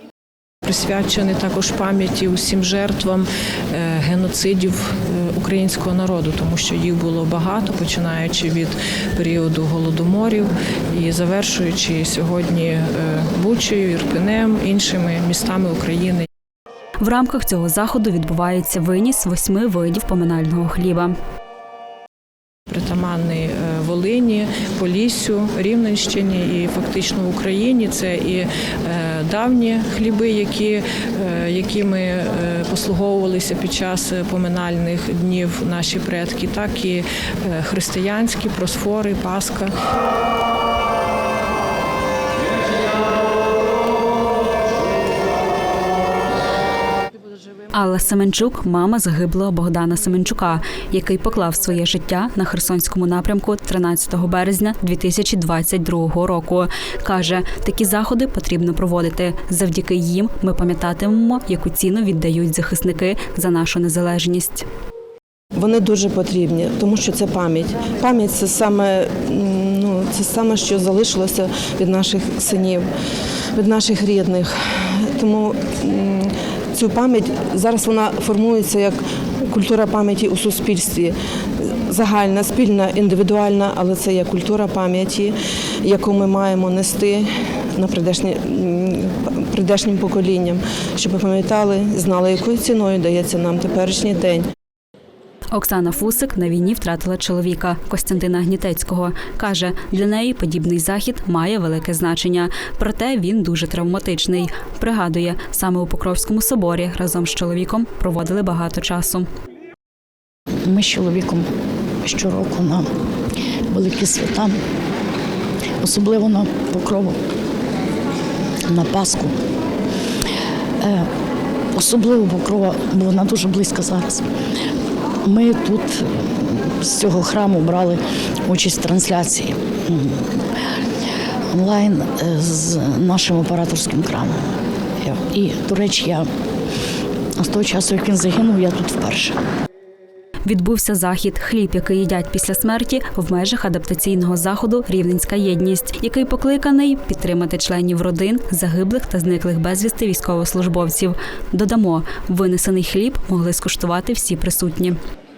присвячений також пам'яті усім жертвам е, геноцидів е, українського народу, тому що їх було багато, починаючи від періоду голодоморів і завершуючи сьогодні е, Бучею, Ірпенем, іншими містами України. В рамках цього заходу відбувається виніс восьми видів поминального хліба. Притаманний е, Волині, Поліссю, Рівненщині і фактично Україні це і е, давні хліби, які, е, якими послуговувалися під час поминальних днів наші предки, так і християнські просфори, Пасха. Алла Семенчук мама загиблого Богдана Семенчука, який поклав своє життя на Херсонському напрямку 13 березня 2022 року. Каже, такі заходи потрібно проводити. Завдяки їм ми пам'ятатимемо, яку ціну віддають захисники за нашу незалежність. Вони дуже потрібні, тому що це пам'ять. Пам'ять це саме, ну, це саме, що залишилося від наших синів, від наших рідних. Тому цю пам'ять зараз вона формується як культура пам'яті у суспільстві. Загальна, спільна, індивідуальна, але це є культура пам'яті, яку ми маємо нести на прийдешні, прийдешнім поколінням, щоб ми пам'ятали, знали, якою ціною дається нам теперішній день. Оксана Фусик на війні втратила чоловіка Костянтина Гнітецького. Каже, для неї подібний захід має велике значення. Проте він дуже травматичний. Пригадує, саме у Покровському соборі разом з чоловіком проводили багато часу. Ми з чоловіком щороку на великі свята, особливо на покрову, на Пасху. Е, Особливо покрова, бо вона дуже близько зараз. Ми тут з цього храму брали участь в трансляції онлайн е, з нашим операторським храмом. І, до речі, я з того часу, як він загинув, я тут вперше. Відбувся захід хліб, який їдять після смерті в межах адаптаційного заходу Рівненська єдність, який покликаний підтримати членів родин загиблих та зниклих безвісти військовослужбовців. Додамо, винесений хліб могли скуштувати всі присутні.